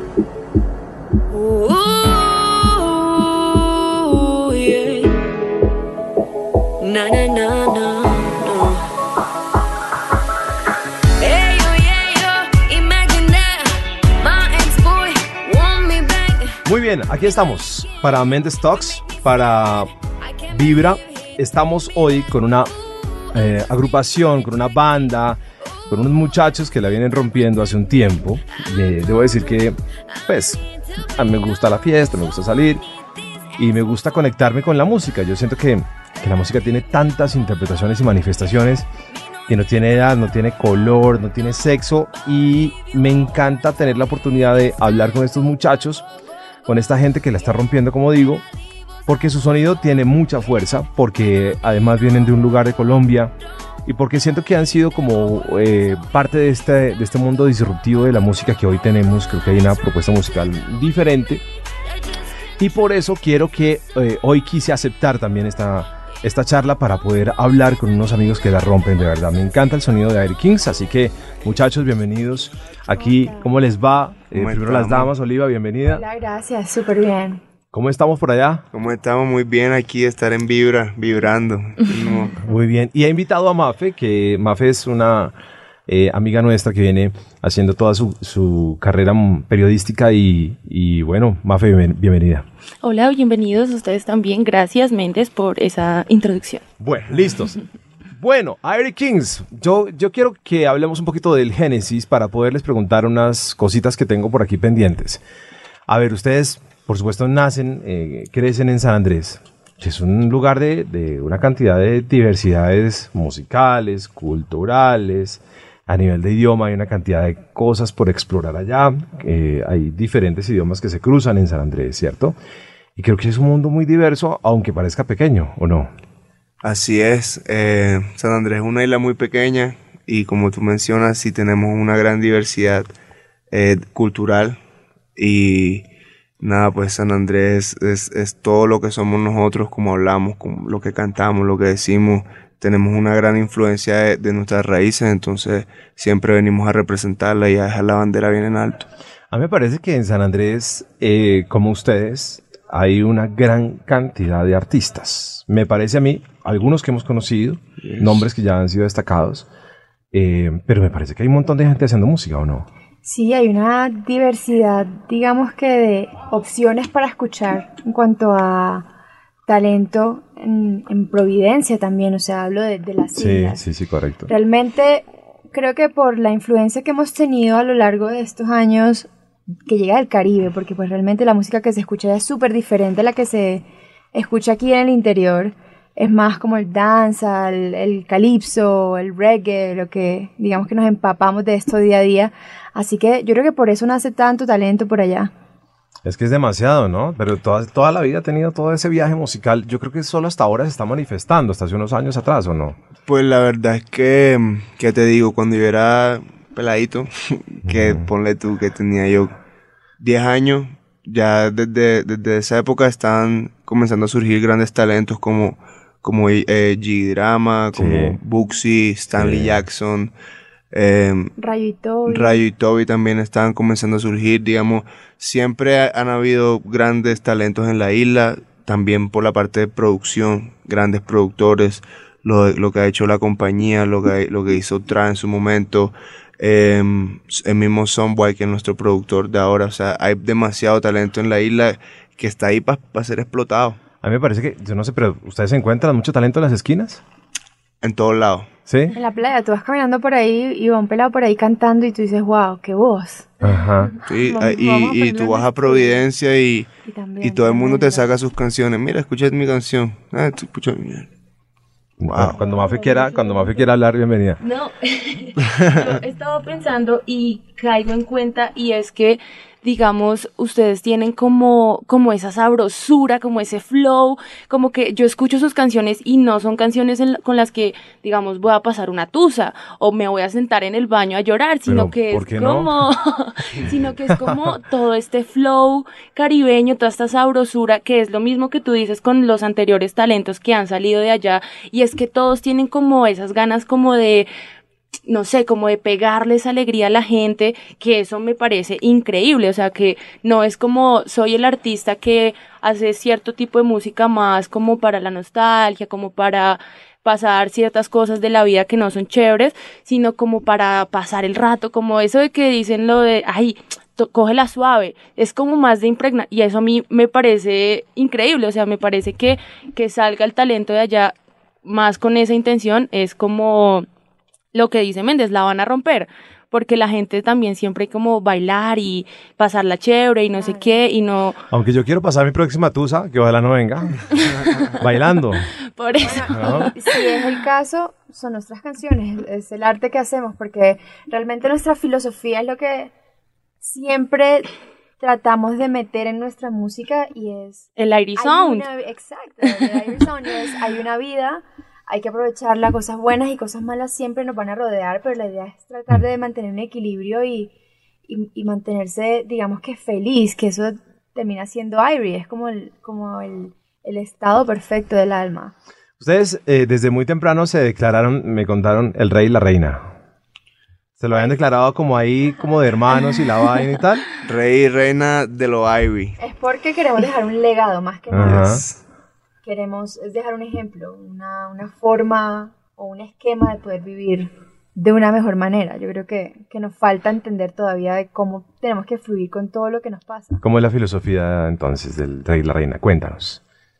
Ooh, yeah. Na na na na no. Hey yo yeah yo, imagine that. My ex boy want me back. Muy bien, aquí estamos para Mendes Talks, para Vibra. Estamos hoy con una eh, agrupación, con una banda, con unos muchachos que la vienen rompiendo hace un tiempo. Eh, debo decir que, pues, a mí me gusta la fiesta, me gusta salir y me gusta conectarme con la música. Yo siento que, que la música tiene tantas interpretaciones y manifestaciones que no tiene edad, no tiene color, no tiene sexo y me encanta tener la oportunidad de hablar con estos muchachos, con esta gente que la está rompiendo, como digo, porque su sonido tiene mucha fuerza, porque además vienen de un lugar de Colombia y porque siento que han sido como eh, parte de este, de este mundo disruptivo de la música que hoy tenemos. Creo que hay una propuesta musical diferente y por eso quiero que eh, hoy quise aceptar también esta, esta charla para poder hablar con unos amigos que la rompen de verdad. Me encanta el sonido de Air Kings, así que muchachos, bienvenidos aquí. ¿Cómo les va? Eh, ¿Cómo primero las damas, Oliva, bienvenida. Hola, gracias, súper bien. ¿Cómo estamos por allá? ¿Cómo estamos? Muy bien aquí, estar en Vibra, vibrando. No, Muy bien. Y he invitado a Mafe, que Mafe es una eh, amiga nuestra que viene haciendo toda su, su carrera periodística y, y bueno, Mafe, bien- bienvenida. Hola, bienvenidos ustedes también. Gracias, Méndez, por esa introducción. Bueno, listos. Bueno, Airy Kings, yo, yo quiero que hablemos un poquito del Génesis para poderles preguntar unas cositas que tengo por aquí pendientes. A ver, ustedes, por supuesto, nacen, eh, crecen en San Andrés. que Es un lugar de, de una cantidad de diversidades musicales, culturales, a nivel de idioma hay una cantidad de cosas por explorar allá. eh, hay diferentes idiomas que se cruzan en San Andrés, ¿cierto? Y creo que es un mundo muy diverso, aunque parezca pequeño, ¿o no? Así es, eh, San Andrés es una isla muy pequeña y como tú mencionas, sí tenemos una gran diversidad eh, cultural y nada, pues San Andrés es, es todo lo que somos nosotros, como hablamos, como lo que cantamos, lo que decimos. Tenemos una gran influencia de, de nuestras raíces, entonces siempre venimos a representarla y a dejar la bandera bien en alto. A mí me parece que en San Andrés, eh, como ustedes, hay una gran cantidad de artistas. Me parece a mí, algunos que hemos conocido, nombres que ya han sido destacados, eh, pero me parece que hay un montón de gente haciendo música, ¿o no? Sí, hay una diversidad, digamos que de opciones para escuchar en cuanto a talento en, en Providencia también, o sea, hablo de, de las Sí, islas. sí, sí, correcto. Realmente creo que por la influencia que hemos tenido a lo largo de estos años que llega del Caribe, porque pues realmente la música que se escucha es súper diferente a la que se escucha aquí en el interior. Es más como el danza, el, el calipso, el reggae, lo que digamos que nos empapamos de esto día a día. Así que yo creo que por eso nace tanto talento por allá. Es que es demasiado, ¿no? Pero toda, toda la vida ha tenido todo ese viaje musical. Yo creo que solo hasta ahora se está manifestando, hasta hace unos años atrás, ¿o no? Pues la verdad es que, mm, ¿qué te digo? Cuando yo era peladito, que ponle tú que tenía yo 10 años, ya desde, desde esa época están comenzando a surgir grandes talentos como, como eh, G-Drama, como Sí. Buxy, Stanley Sí. Jackson, em, Rayo y todo. Rayo y Toby también están comenzando a surgir, digamos, siempre ha- han habido grandes talentos en la isla, también por la parte de producción, grandes productores, lo, lo que ha hecho la compañía, lo que, lo que hizo Tra en su momento, em, el mismo Sonboy, que es nuestro productor de ahora, o sea, hay demasiado talento en la isla que está ahí para ser explotado, A mí me parece que, yo no sé, pero ¿ustedes encuentran mucho talento en las esquinas? en todos lados. ¿Sí? En la playa, tú vas caminando por ahí y va un pelado por ahí cantando y tú dices, wow, qué voz. Ajá. Sí, Vamos- ah, y, vamos y tú vas a. Providencia y, Y, también, y todo el mundo te saca sus canciones. Mira, escucha mi canción. Ah, tú escucha mi- Bueno, cuando Mafe quiera, cuando Mafe quiera hablar, bienvenida. No, yo he estado pensando y caigo en cuenta y es que digamos, ustedes tienen como, como esa sabrosura, como ese flow, como que yo escucho sus canciones y no son canciones en con las que, digamos, voy a pasar una tusa o me voy a sentar en el baño a llorar, sino Pero, que ¿por es no? como, sino que es como todo este flow caribeño, toda esta sabrosura, que es lo mismo que tú dices con los anteriores talentos que han salido de allá, y es que todos tienen como esas ganas como de no sé, como de pegarles alegría a la gente, que eso me parece increíble, o sea, que no es como soy el artista que hace cierto tipo de música más como para la nostalgia, como para pasar ciertas cosas de la vida que no son chéveres, sino como para pasar el rato, como eso de que dicen lo de, ay, to- cógela suave, es como más de impregnar, y eso a mí me parece increíble, o sea, me parece que, que salga el talento de allá más con esa intención, es como lo que dice Méndez, la van a romper, porque la gente también siempre como bailar y pasarla chévere y no sé qué, y no, Aunque yo quiero pasar mi próxima tusa, que ojalá no venga, bailando. por eso. ¿no? Si es el caso, son nuestras canciones, es el arte que hacemos, porque realmente nuestra filosofía es lo que siempre tratamos de meter en nuestra música y es... El Iris hay Sound. una- exacto, el Iris Sound es, hay una vida, hay que aprovecharla, cosas buenas y cosas malas siempre nos van a rodear, pero la idea es tratar de mantener un equilibrio y, y, y mantenerse, digamos que feliz, que eso termina siendo Iris, es como el, como el, el estado perfecto del alma. Ustedes eh, desde muy temprano se declararon, me contaron, el rey y la reina. Se lo habían declarado como ahí, como de hermanos y la vaina y tal. Rey y reina de lo Ivy. Es porque queremos dejar un legado más que Ajá. nada. Queremos es dejar un ejemplo, una, una forma o un esquema de poder vivir de una mejor manera. Yo creo que, que nos falta entender todavía de cómo tenemos que fluir con todo lo que nos pasa. ¿Cómo es la filosofía entonces del rey y la reina? Cuéntanos.